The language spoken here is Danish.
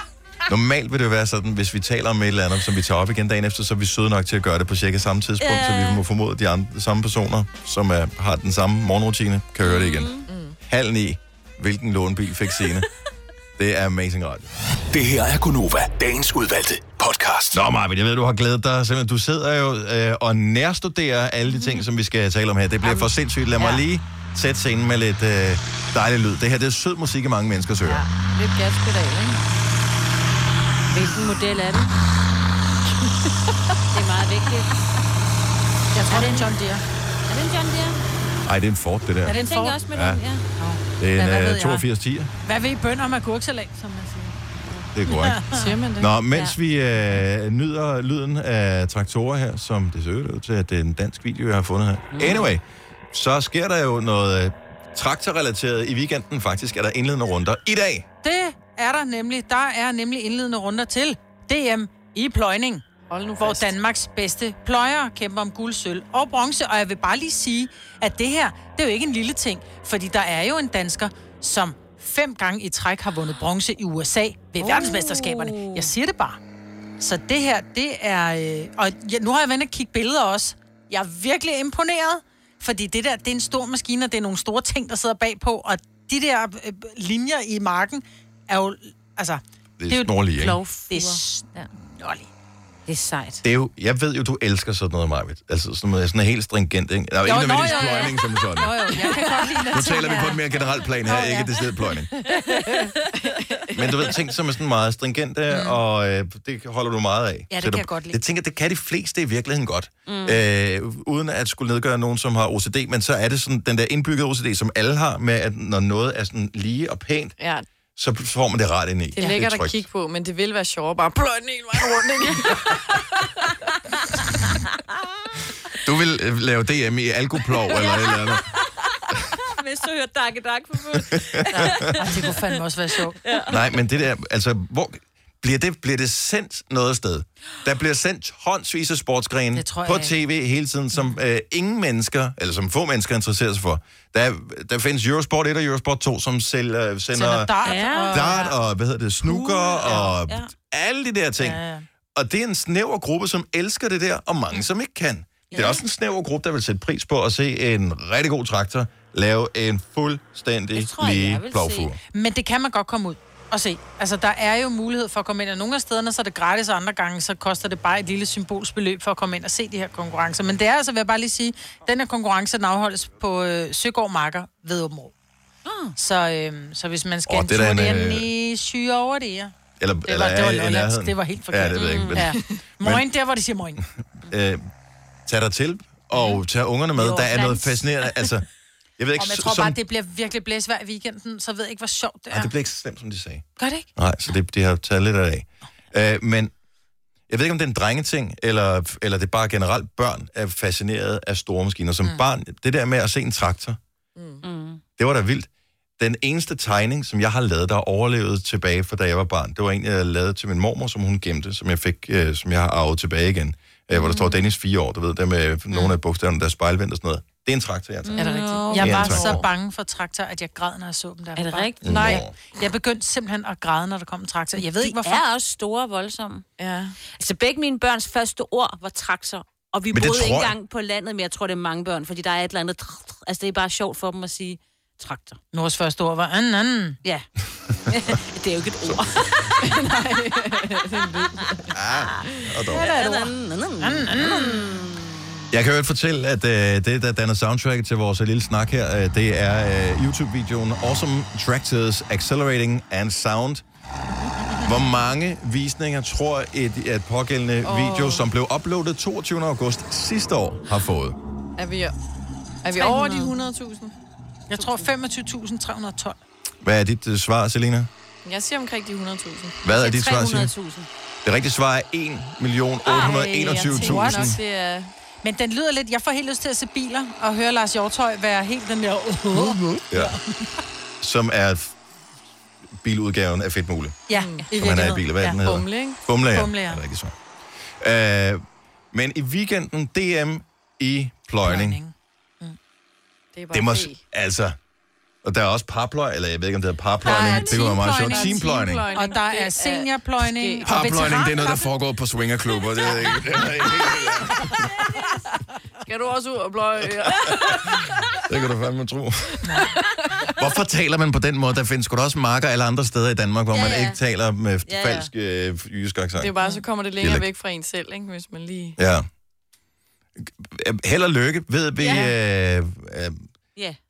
Normalt vil det jo være sådan, hvis vi taler om et eller andet, som vi tager op igen dagen efter, så er vi søde nok til at gøre det på cirka samme tidspunkt, så vi må formode, at de andre, samme personer, som er, har den samme morgenrutine, kan høre det igen. Mm. Halv ni. Hvilken lånbil fik scene? det er amazing radio. Det her er Gunova, dagens udvalgte podcast. Nå, Marvin, jeg ved, du har glædet dig. Simpelthen, du sidder jo øh, og nærstuderer alle de ting, som vi skal tale om her. Det bliver for sindssygt. Lad mig lige sætte scenen med lidt øh, dejlig lyd. Det her, det er sød musik i mange menneskers ører. Ja. Lidt gaspedal, ikke? Hvilken model er det? det er meget vigtigt. Jeg tror, det er en John Deere. Er det en John Deere? Ej, det er en Ford, det der. Er det en Jeg tænker Ford? også med Ja. den, ja. Det Hvad- er hvad en ved øh, jeg? 82 10'er. Hvad ved I bønder om agurksalat, som man siger? Det er korrekt. Siger man det? Nå, mens vi øh, nyder lyden af traktorer her, som det ser ud til, at det er en dansk video, jeg har fundet her. Mm. Anyway, så sker der jo noget øh, traktorrelateret i weekenden faktisk, er der indledende runder i dag. Det er der nemlig. Der er nemlig indledende runder til DM i pløjning. Hold nu hvor fast. Danmarks bedste pløjer kæmper om guld, sølv og bronze. Og jeg vil bare lige sige, at det her, det er jo ikke en lille ting. Fordi der er jo en dansker, som fem gange i træk har vundet bronze i USA ved oh. verdensmesterskaberne. Jeg siger det bare. Så det her, det er... Øh, og ja, nu har jeg været at kigge billeder også. Jeg er virkelig imponeret, fordi det der, det er en stor maskine, og det er nogle store ting, der sidder bagpå. Og de der øh, linjer i marken er jo... Altså, Det er snorlige, ikke? det er s- Nolly. Det er sejt. Det er jo, jeg ved jo, du elsker sådan noget, Marvitt. Altså sådan noget, sådan helt stringent, ikke? Der er jo ikke nødvendigvis pløjning som sådan. Jo, jo, jeg kan godt lide Nu taler vi på et mere generelt plan her, ikke det stedet pløjning. Men du ved, ting som er sådan meget stringente, mm. og øh, det holder du meget af. Ja, det kan Så du, jeg godt lide. Jeg tænker, det kan de fleste i virkeligheden godt. Mm. Mm. Øh, uden at skulle nedgøre nogen, som har OCD, men så er det sådan den der indbyggede OCD, som alle har, med at når noget er sådan lige og pænt, Ja, så får man det ret ind i. det er lækkert at trygt. kigge på, men det vil være sjovere bare blød den hele vejen rundt, ikke? Du vil øh, lave DM i alkoplov eller et eller andet. Hvis du hørte dakke dak for fuld. Ej, det kunne fandme også være sjovt. Nej, men det der, altså, hvor, bliver, det, bliver det sendt noget sted? Der bliver sendt håndsvis af sportsgrene tror jeg på ikke. Mm. tv hele tiden, som øh, ingen mennesker, eller som få mennesker interesserer sig for. Der, der findes Eurosport 1 og Eurosport 2, som sælger, sender, Sender dart og- dart og, hvad hedder det, snooker og ja. alle de der ting. Ja, ja. Og det er en snæver gruppe, som elsker det der, og mange, som ikke kan. Det er også en snæver gruppe, der vil sætte pris på at se en rigtig god traktor lave en fuldstændig lige plovfur. Men det kan man godt komme ud og se. Altså, der er jo mulighed for at komme ind, og nogle af stederne, så er det gratis, og andre gange, så koster det bare et lille symbolsbeløb for at komme ind og se de her konkurrencer. Men det er altså, vil jeg bare lige sige, den her konkurrence, den afholdes på øh, Søgaard Marker ved Åben Ah. Så, øh, så hvis man skal Åh, oh, en det er tur, da en, det er øh, i syge over det, ja. Eller, Det eller var, det er var i Lolland, nærheden. det var helt forkert. Ja, det ved jeg ikke. Men, Ja. ja. Moin, der hvor de siger moin. øh, tag dig til, og tag ungerne med. Jo, der er noget dans. fascinerende. Altså, jeg ved ikke, Og jeg så- tror som, bare, det bliver virkelig blæsvær i weekenden, så ved jeg ikke, hvor sjovt det Ej, er. det bliver ikke så slemt, som de sagde. Gør det ikke? Nej, så det, de har taget lidt af. Øh, men jeg ved ikke, om det er en drengeting, eller, eller det er bare generelt børn er fascineret af store maskiner. Som mm. barn, det der med at se en traktor, Mm. det var da vildt. Den eneste tegning, som jeg har lavet, der overlevede tilbage fra da jeg var barn, det var en, jeg lavede til min mormor, som hun gemte, som jeg fik, øh, som jeg har arvet tilbage igen. Øh, hvor der Mm. står Dennis 4 år, du ved, der med nogle af bogstaverne, der er spejlvendt og sådan noget. Det er en traktor, jeg har taget. Er det rigtigt? Ja, Jeg var tak. så bange for traktor, at jeg græd, når jeg så dem der. Er det rigtigt? Nej, jeg begyndte simpelthen at græde, når der kom en traktor. Jeg ved De ikke, hvorfor. er også store og voldsomme. Ja. Altså begge mine børns første ord var trakser. Og vi Men det boede ikke tror jeg- engang på landet, men jeg tror, det er mange børn, fordi der er et eller andet... tr- Altså, det er bare sjovt for dem at sige traktor. Nors første ord var anden, anden. Ja. det er jo ikke et ord. Og dog. Nej. Jeg kan jo fortælle, at øh, det, der danner soundtracket til vores lille snak her, øh, det er øh, YouTube-videoen Awesome Tractors Accelerating and Sound. Hvor mange visninger tror et, at pågældende oh. video, som blev uploadet 22. august sidste år, har fået? Er vi, er vi over de 100.000? Jeg tror 25.312. Hvad er dit øh, svar, Selina? Jeg siger omkring de 100.000. Hvad er dit svar, Signe? 300.000. Det rigtige svar er 1.821.000. er... Men den lyder lidt... Jeg får helt lyst til at se biler og høre Lars Hjortøj være helt den der... Uh-huh. Ja. Som er f- biludgaven af Fedt Muligt. Ja, Mm. i Som han er i biler. Hvad er den hedder? Bumle, ikke? Bumle, ja. Bumle, ja. Det er rigtig svært. Øh, men i weekenden DM i pløjning. Det, er Det må, s- altså... Og der er også parpløj, eller jeg ved ikke, om det hedder parpløjning. Det kunne være meget sjovt. Teampløjning. Og der er øh, seniorpløjning. og Parpløjning, det er noget, der veteranpløjning. foregår på swingerklubber. Det er ikke, det er ikke, Skal du også ud og bløje? det kan du fandme tro. Hvorfor taler man på den måde? Der findes sgu da også marker alle andre steder i Danmark, hvor Ja, man ja. ikke taler med Ja, ja. falsk øh, jysk accent. Det er bare, så kommer det længere Dialekt. væk fra en selv, ikke? Hvis man lige... Ja. øh, Held og lykke, ved vi... Ja. Ja. Øh, øh, Ja.